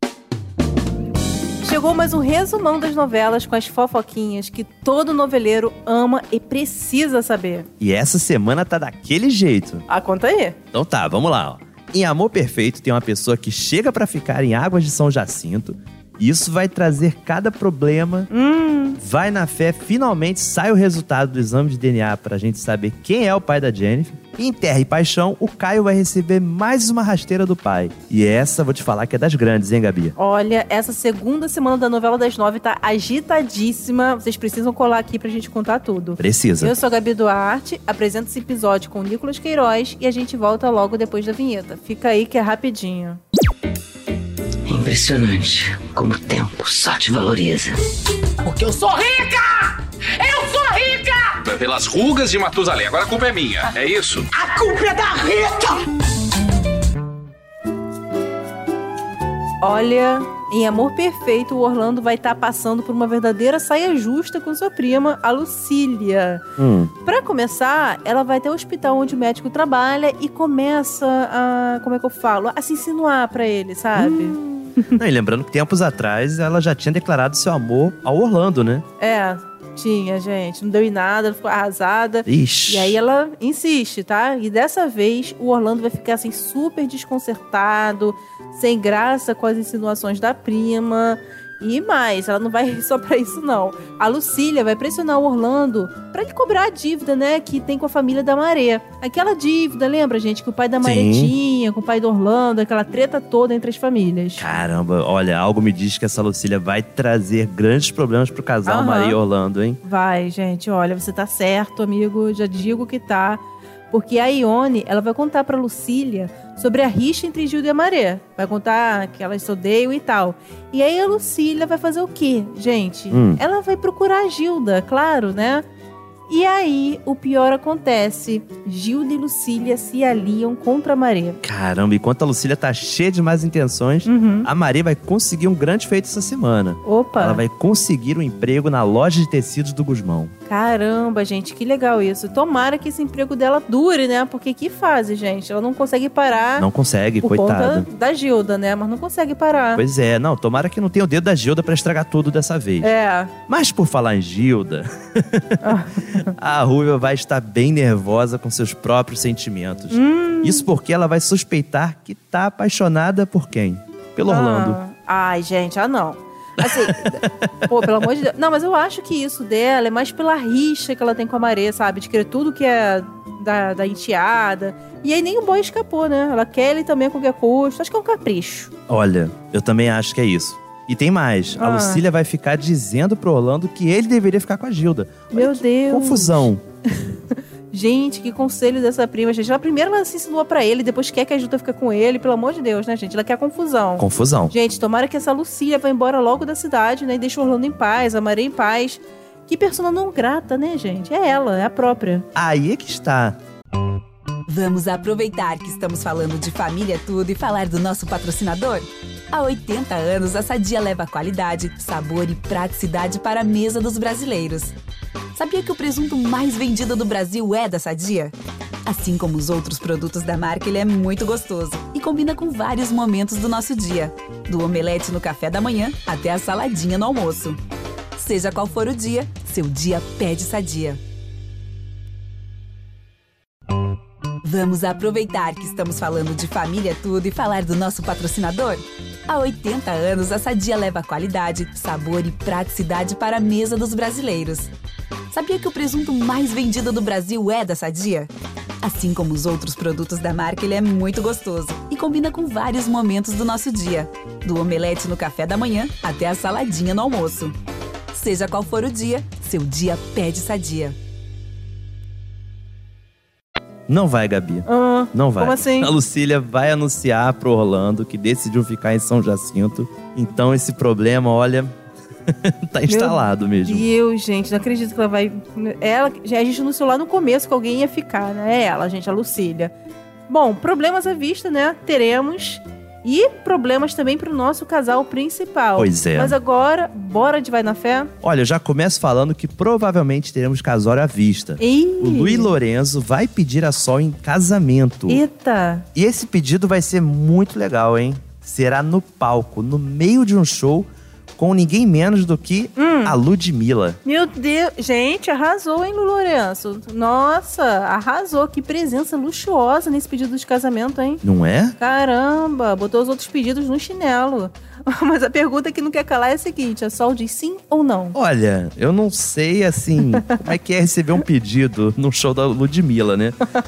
Chegou mais um resumão das novelas com as fofoquinhas que todo noveleiro ama e precisa saber. E essa semana tá daquele jeito. Ah, conta aí. Então tá, vamos lá. Ó. Em Amor Perfeito tem uma pessoa que chega pra ficar em Águas de São Jacinto. E isso vai trazer cada problema. Hum, Vai na fé, finalmente sai o resultado do exame de DNA pra gente saber quem é o pai da Jennifer. E em Terra e Paixão, o Caio vai receber mais uma rasteira do pai. E essa vou te falar que é das grandes, hein, Gabi? olha, essa segunda semana da novela das nove tá agitadíssima. Vocês precisam colar aqui pra gente contar tudo. Precisa. Eu sou a Gabi Duarte, apresento esse episódio com o Nicolas Queiroz e a gente volta logo depois da vinheta. Fica aí que é rapidinho. É impressionante como o tempo só te valoriza. Porque eu sou rica! Eu sou rica! pelas rugas de Matusalém. Agora a culpa é minha, é isso? A culpa é da Rita! Olha, em Amor Perfeito, o Orlando vai estar passando por uma verdadeira saia justa com sua prima, a Lucília. Hum. Pra começar, ela vai até o hospital onde o médico trabalha e começa a, como é que eu falo, a se insinuar pra ele, sabe? Não, e lembrando que tempos atrás ela já tinha declarado seu amor ao Orlando, né? É, tinha, gente, não deu em nada, ela ficou arrasada. Ixi. E aí ela insiste, tá? E dessa vez o Orlando vai ficar assim super desconcertado, sem graça com as insinuações da prima. E mais, ela não vai ir só pra isso não. A Lucília vai pressionar o Orlando pra ele cobrar a dívida, né, que tem com a família da Maré. Aquela dívida, lembra, gente, que o pai da Maré Sim. tinha, com o pai do Orlando, aquela treta toda entre as famílias. Caramba, olha, algo me diz que essa Lucília vai trazer grandes problemas pro casal Aham. Maria e Orlando, hein? Vai, gente, olha, você tá certo, amigo, já digo que tá. Porque a Ione, ela vai contar pra Lucília sobre a rixa entre Gilda e a Maré. Vai contar que elas se odeiam e tal. E aí a Lucília vai fazer o quê, gente? Hum. Ela vai procurar a Gilda, claro, né? E aí o pior acontece. Gilda e Lucília se aliam contra a Maré. Caramba, enquanto a Lucília tá cheia de más intenções, Uhum. a Maria vai conseguir um grande feito essa semana. Opa! Ela vai conseguir um emprego na loja de tecidos do Guzmão. Caramba, gente, que legal isso. Tomara que esse emprego dela dure, né? Porque que fase, gente? Ela não consegue parar. Não consegue, É? por coitada. conta da Gilda, né? Mas não consegue parar. Pois é, não, tomara que não tenha o dedo da Gilda pra estragar tudo dessa vez. É. Mas por falar em Gilda, a Ruiva vai estar bem nervosa com seus próprios sentimentos. Hum. Isso porque ela vai suspeitar que tá apaixonada por quem? Pelo Orlando. Ah. Ai, gente, ah não. Assim, pô, pelo amor de Deus. Não, mas eu acho que isso dela é mais pela rixa que ela tem com a Maré, sabe? De querer tudo que é da, da enteada. E aí nem o boy escapou, né? Ela quer ele também a qualquer custo. Acho que é um capricho. Olha, eu também acho que é isso. E tem mais, a Ah. Lucília vai ficar dizendo pro Orlando que ele deveria ficar com a Gilda. Olha Meu que Deus. Confusão. Gente, que conselho dessa prima, gente. Ela primeiro ela se insinua pra ele, depois quer que a Juta fique com ele. Pelo amor de Deus, né, gente? Ela quer confusão. Confusão. Gente, tomara que essa Lucília vá embora logo da cidade, né? E deixe o Orlando em paz, a Maria em paz. Que persona não grata, né, gente? É ela, é a própria. Aí é que está. Vamos aproveitar que estamos falando de família tudo e falar do nosso patrocinador? Há 80 anos, a Sadia leva qualidade, sabor e praticidade para a mesa dos brasileiros. Sabia que o presunto mais vendido do Brasil é da Sadia? Assim como os outros produtos da marca, ele é muito gostoso e combina com vários momentos do nosso dia. Do omelete no café da manhã até a saladinha no almoço. Seja qual for o dia, seu dia pede Sadia. Vamos aproveitar que estamos falando de família tudo e falar do nosso patrocinador? Há 80 anos, a Sadia leva qualidade, sabor e praticidade para a mesa dos brasileiros. Sabia que o presunto mais vendido do Brasil é da Sadia? Assim como os outros produtos da marca, ele é muito gostoso e combina com vários momentos do nosso dia. Do omelete no café da manhã até a saladinha no almoço. Seja qual for o dia, seu dia pede Sadia. Não vai, Gabi. Ah, Não vai. Como assim? A Lucília vai anunciar pro Orlando que decidiu ficar em São Jacinto. Então esse problema, olha, tá instalado mesmo. Deus, gente, não acredito que ela vai. Ela, já a gente anunciou lá no começo que alguém ia ficar, né? É ela, gente, a Lucília. Bom, problemas à vista, né? Teremos. E problemas também pro nosso casal principal. Pois é. Mas agora, bora de Vai na Fé? Olha, eu já começo falando que provavelmente teremos casório à vista. Ih! O Luiz Lorenzo vai pedir a Sol em casamento. Eita! E esse pedido vai ser muito legal, hein? Será no palco, no meio de um show, com ninguém menos do que a Ludmilla. Meu Deus! Gente, arrasou, hein, Lu Lourenço? Nossa, arrasou. Que presença luxuosa nesse pedido de casamento, hein? Não é? Caramba, botou os outros pedidos no chinelo. Mas a pergunta que não quer calar é a seguinte: a Sol diz sim ou não? Olha, eu não sei, assim, como é que é receber um pedido num show da Ludmilla, né?